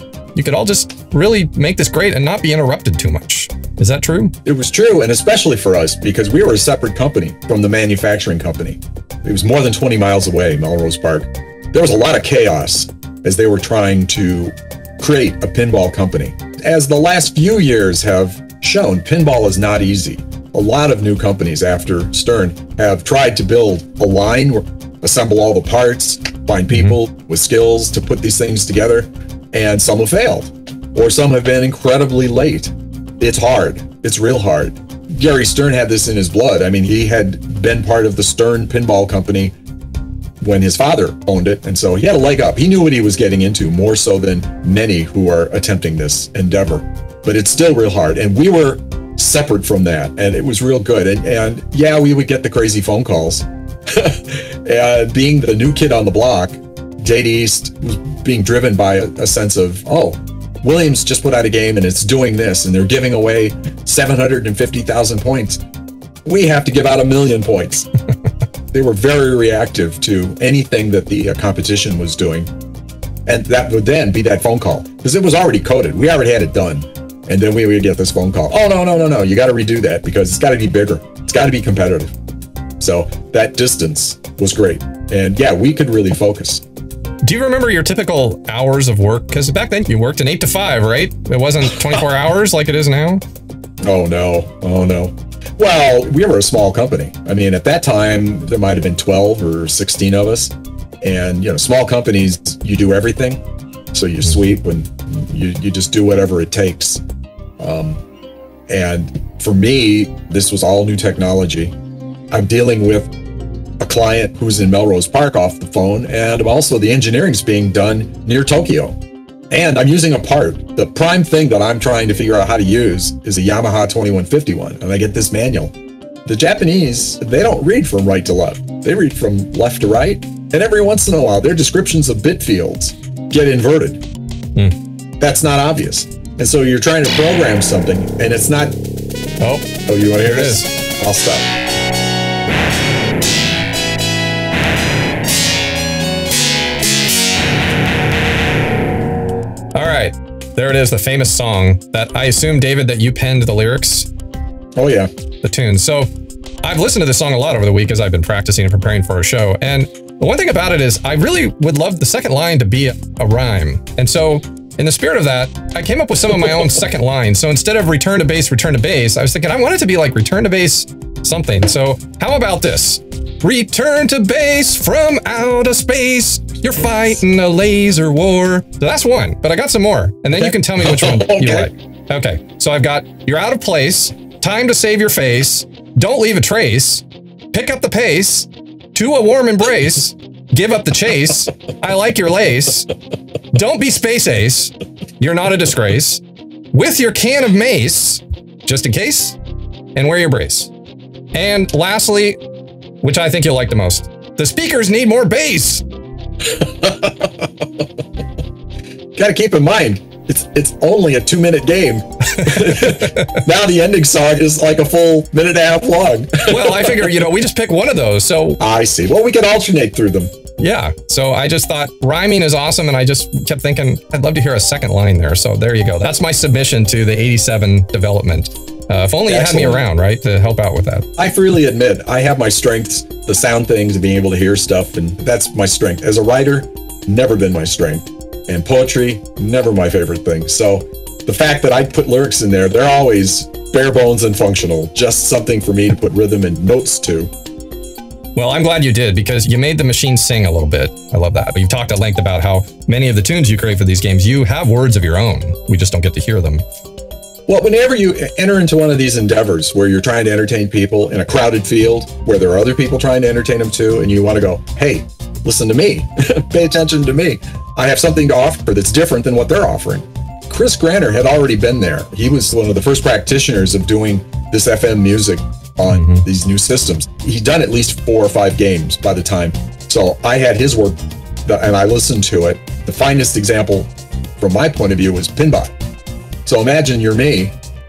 You could all just really make this great and not be interrupted too much. Is that true? It was true, and especially for us because we were a separate company from the manufacturing company. It was more than 20 miles away, Melrose Park. There was a lot of chaos as they were trying to create a pinball company. As the last few years have shown, pinball is not easy. A lot of new companies after Stern have tried to build a line, assemble all the parts, find mm-hmm. people mm-hmm. with skills to put these things together, and some have failed, or some have been incredibly late. It's hard. It's real hard. Gary Stern had this in his blood. I mean, he had been part of the Stern Pinball Company when his father owned it. And so he had a leg up. He knew what he was getting into more so than many who are attempting this endeavor. But it's still real hard. And we were separate from that. And it was real good. And, and yeah, we would get the crazy phone calls. and being the new kid on the block, Data East was being driven by a, a sense of, oh, Williams just put out a game and it's doing this and they're giving away 750,000 points. We have to give out a million points. they were very reactive to anything that the uh, competition was doing. And that would then be that phone call because it was already coded. We already had it done. And then we would get this phone call. Oh, no, no, no, no. You got to redo that because it's got to be bigger. It's got to be competitive. So that distance was great. And yeah, we could really focus. Do you remember your typical hours of work? Because back then you worked in 8 to 5, right? It wasn't 24 hours like it is now? Oh, no. Oh, no. Well, we were a small company. I mean, at that time, there might have been 12 or 16 of us. And, you know, small companies, you do everything. So you sweep and you, you just do whatever it takes. Um, and for me, this was all new technology. I'm dealing with client who's in Melrose Park off the phone, and also the engineering's being done near Tokyo. And I'm using a part. The prime thing that I'm trying to figure out how to use is a Yamaha 2151, and I get this manual. The Japanese, they don't read from right to left. They read from left to right, and every once in a while, their descriptions of bit fields get inverted. Hmm. That's not obvious. And so you're trying to program something, and it's not. Oh, Oh, you want to hear this? I'll stop. There it is, the famous song that I assume, David, that you penned the lyrics, Oh, yeah. the tune. So I've listened to this song a lot over the week as I've been practicing and preparing for a show. And the one thing about it is I really would love the second line to be a, a rhyme. And so in the spirit of that, I came up with some of my own second lines. So instead of return to base, return to base, I was thinking I want it to be like return to base something. So how about this? Return to base from outer space. You're fighting a laser war. So that's one, but I got some more. And then you can tell me which one you like. Okay. So I've got you're out of place, time to save your face, don't leave a trace, pick up the pace, to a warm embrace, give up the chase, I like your lace, don't be space ace, you're not a disgrace, with your can of mace, just in case, and wear your brace. And lastly, which I think you'll like the most, the speakers need more bass. Got to keep in mind, it's it's only a two minute game. now the ending song is like a full minute and a half long. Well, I figure, you know, we just pick one of those. So I see. Well, we can alternate through them. Yeah. So I just thought rhyming is awesome. And I just kept thinking, I'd love to hear a second line there. So there you go. That's my submission to the 87 development. Uh, if only you had me around, right, to help out with that. I freely admit I have my strengths, the sound things, and being able to hear stuff, and that's my strength. As a writer, never been my strength. And poetry, never my favorite thing. So the fact that I put lyrics in there, they're always bare bones and functional, just something for me to put rhythm and notes to. Well, I'm glad you did because you made the machine sing a little bit. I love that. But you've talked at length about how many of the tunes you create for these games, you have words of your own. We just don't get to hear them. Well, whenever you enter into one of these endeavors where you're trying to entertain people in a crowded field where there are other people trying to entertain them too, and you want to go, hey, listen to me, pay attention to me. I have something to offer that's different than what they're offering. Chris Granner had already been there. He was one of the first practitioners of doing this FM music on mm-hmm. these new systems. He'd done at least four or five games by the time. So I had his work and I listened to it. The finest example from my point of view was Pinbot. So imagine you're me